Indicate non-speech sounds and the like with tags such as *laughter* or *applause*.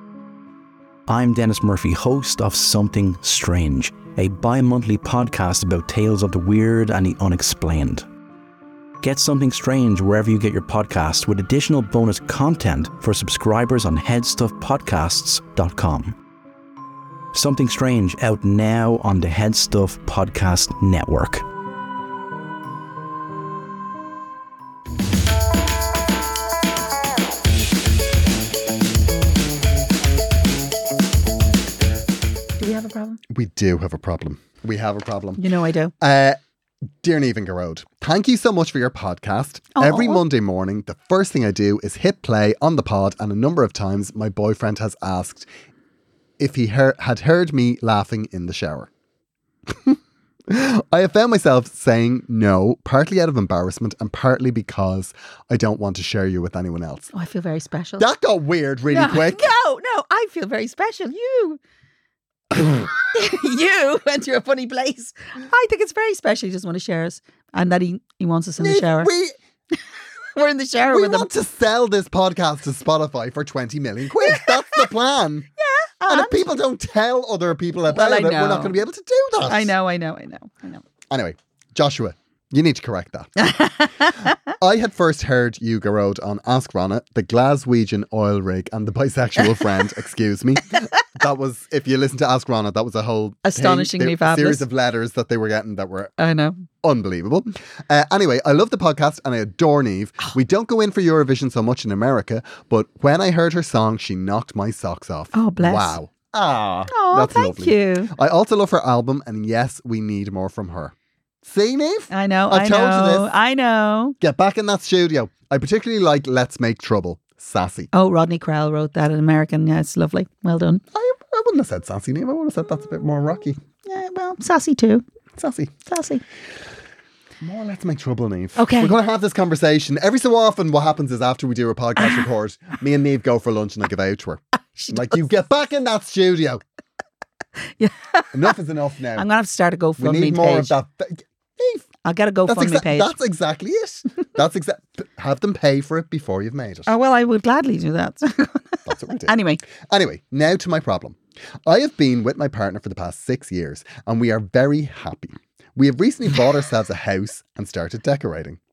I'm Dennis Murphy, host of Something Strange, a bi monthly podcast about tales of the weird and the unexplained. Get Something Strange wherever you get your podcasts with additional bonus content for subscribers on headstuffpodcasts.com. Something Strange out now on the Head Stuff Podcast Network. Do we have a problem? We do have a problem. We have a problem. You know I do. Uh, dear Neve and Garode, thank you so much for your podcast. Every Aw. Monday morning, the first thing I do is hit play on the pod, and a number of times my boyfriend has asked if he hear- had heard me laughing in the shower. *laughs* I have found myself saying no, partly out of embarrassment and partly because I don't want to share you with anyone else. Oh, I feel very special. That got weird really no, quick. No, no, I feel very special. You. *laughs* you went to a funny place. I think it's very special. He doesn't want to share us, and that he, he wants us *laughs* in the Neve, shower. We, We're in the shower we with him. want to sell this podcast to Spotify for 20 million quid. That's the *laughs* plan. And And- if people don't tell other people about Well, I it, we're know. not going to be able to do that. I know, I know, I know, I know. Anyway, Joshua, you need to correct that. *laughs* I had first heard you, Garode, on Ask Rana, the Glaswegian oil rig, and the bisexual *laughs* friend. Excuse me. That was, if you listen to Ask Rana, that was a whole thing. Astonishingly They- fabulous. series of letters that they were getting that were I know. unbelievable. Uh, anyway, I love the podcast and I adore Neve. Ah. We don't go in for Eurovision so much in America, but when I heard her song, she knocked my socks off. Oh, bless. Wow. Ah, Oh, that's thank lovely. you. I also love her album, and yes, we need more from her. See, Neve? I know. I I told you know. this. I know. Get back in that studio. I particularly like Let's Make Trouble. Sassy. Oh, Rodney Crowell wrote that in American. Yeah, it's lovely. Well done. I, I wouldn't have said sassy, Neve. I would have said that's a bit more rocky. Yeah, well, sassy too. Sassy. Sassy. More Let's Make Trouble, Neve. Okay. We're going to have this conversation. Every so often, what happens is after we do a *laughs* podcast record, me and Neve go for lunch and I give out to her. She like, you get back in that studio. *laughs* Yeah. *laughs* Enough is enough now. I'm gonna have to start a we GoFundMe need more page. of that. Neve, I'll get a that's, GoFundMe exa- page. that's exactly *laughs* it. That's exact. Have them pay for it before you've made it. Oh well, I would gladly do that. *laughs* That's what we do. anyway, Anyway, now to my problem. I have been with my partner for the past six years and we are very happy. We have recently bought ourselves a house and started decorating.